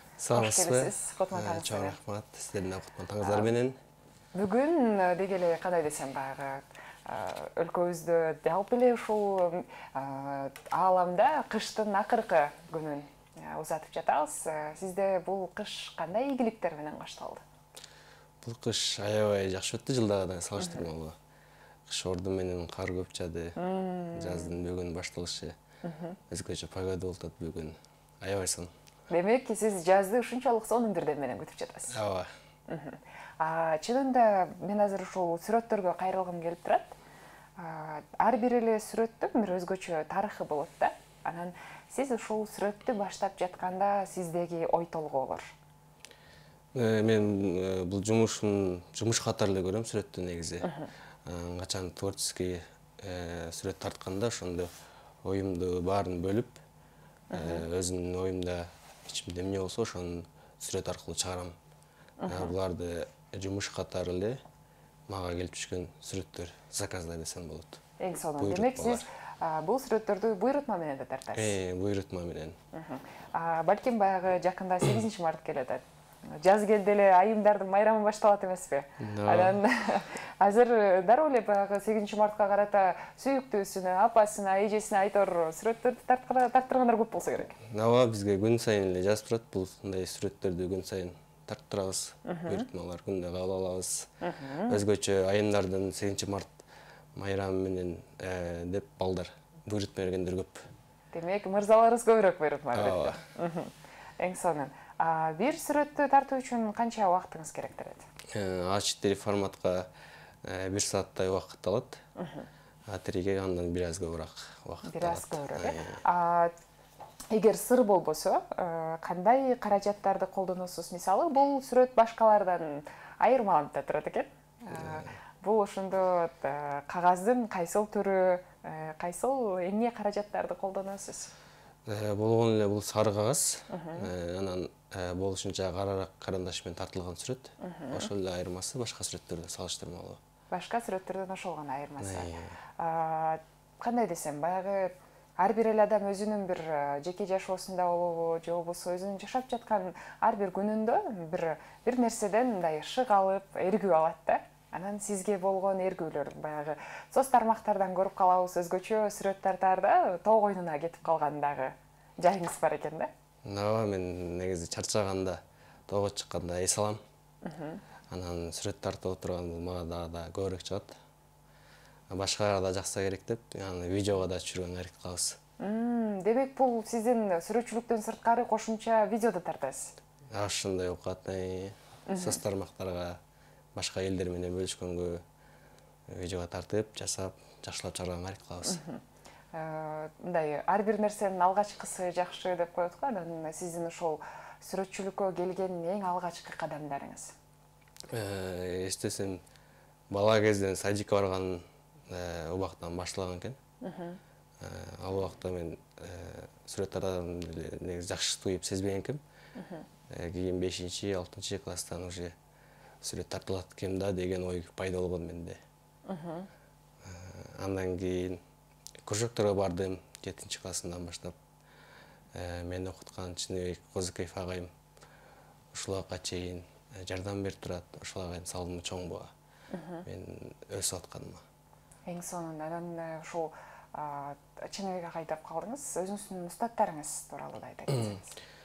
Саламатсызбы келипсиз кутман тааыңыз чоң рахмат. Сиздердин да кутман тааыңыздар менен. Бүгүн э, деги эле кандай десем баягы э, өлкөбүздө жалпы эле ушул э, ааламда кыштын акыркы күнүн узатып жатабыз. Сизде бул кыш кандай ийгиликтер менен башталды бул кыш аябай жакшы өттү жылдагыдай салыштырмалуу кыш орду менен кар көп жаады жаздын бүгүн башталышы. Өзгөчө погода болуп атат бүгүн. Аябай сонун демек сиз жазды ушунчалык сонун бирдем менен күтүп жатасыз. Ооба чынында мен азыр ушул сүрөттөргө кайрылгым келип турат. Ар бир эле сүрөттүн бир өзгөчө тарыхы болот да. Анан сиз ушул сүрөттү баштап жатканда сиздеги ой толгоолор мен э, бул жумушум жумуш катары эле көрөм сүрөттү негизи. Качан творческий э, сүрөт тартканда ошондо оюмду баарын бөлүп өзүмдүн оюмда ичимде эмне болсо ошону сүрөт аркылуу чыгарам. Буларды жумуш катары эле мага келип түшкөн сүрөттөр заказдар десем болот. Эң сонун. Демек сиз бул сүрөттөрдү буйрутма менен да тартасыз? Буйрутма менен. Балким баягы жакында сегизинчи март келатат жаз келди эле айымдардын майрамы башталат эмеспи. Анан азыр дароо эле баягы сегизинчи мартка карата сүйүктүүсүнө апасына эжесине айтор сүрөттөрдү тарттыргандар көп болсо керек. Ооба бизге күн сайын эле жазып турат бул ушундай сүрөттөрдү күн сайын тартып турабыз буйрутмалар күндө кабыл алабыз. Өзгөчө айымдардын сегизинчи март майрамы менен э, деп балдар буйрутма бергендер көп. Демек мырзаларыбыз көбүрөөк буйрутма берет ооба эң сонун бир сүрөттү тартуу үчүн канча убактыңыз керектелет а четыре форматка э, бир сааттай убакыт алат. А триге андан бир аз көбүрөөк убакыт бир аз көбүрөөк э? Эгер сыр болбосо э, кандай каражаттарды колдоносуз? Мисалы бул сүрөт башкалардан айырмаланып да турат экен. Бул ошондо кагаздын кайсыл түрү кайсыл эмне каражаттарды колдоносуз болгону эле бул сары кагаз анан Э, болушунча карараак карандаш менен тартылган сүрөт ошол эле айырмасы башка сүрөттөрдөн салыштырмалуу. Башка сүрөттөрдөн ошол гана айырмасы кандай десем баягы ар бир эле адам өзүнүн бир жеке жашоосунда болобу же болбосо өзүнүн жашап жаткан ар бир күнүндө бир бир нерседен мындай шык алып эргүү алат да. Анан сизге болгон эргүүлөр баягы соц тармактардан көрүп калабыз өзгөчө сүрөт тартаарда тоо койнуна кетип калган дагы. Жайыңыз бар экен да? Ооба мен негизи чарчаганда тоого чыкканда эс алам. Анан сүрөт тартып отурганда мага дагы да көбүрөөк чыгат. Башкаларга да жакса керек деп аны видеого да түшүргөнгө аракет кылабыз демек бул сиздин сүрөтчүлүктөн сырткары кошумча видео да тартасыз? Ошондой болуп калат соц тармактарга башка элдер менен бөлүшкөнгө видеого тартып жасап жакшылап чыгарганга аракет кылабыз Э, мындай ар бир нерсенин алгачкысы жакшы деп коет го анан сиздин ушул сүрөтчүлүккө келген эң алгачкы кадамдарыңыз? Э, эстесем бала кезден садикке барган э, убактан башталган экен. Ал убакта мен сүрөт тартам негизи жакшы туюп сезбеген экенм кийин бешинчи алтынчы класстан уже сүрөт тартылат экен да деген ой пайда болгон менде. Андан кийин кружокторго бардым жетинчи классымдан баштап. Э, мени окуткан чыныбек козукеев агайым ушул убакка чейин э, жардам берип турат ошол агайдын салымы чоң буга. Мен өсүп атканыма эң сонун анан э, ушул чыныбек агай деп калдыңыз. Өзүңүздүн устаттарыңыз тууралуу да айта кетсеңиз.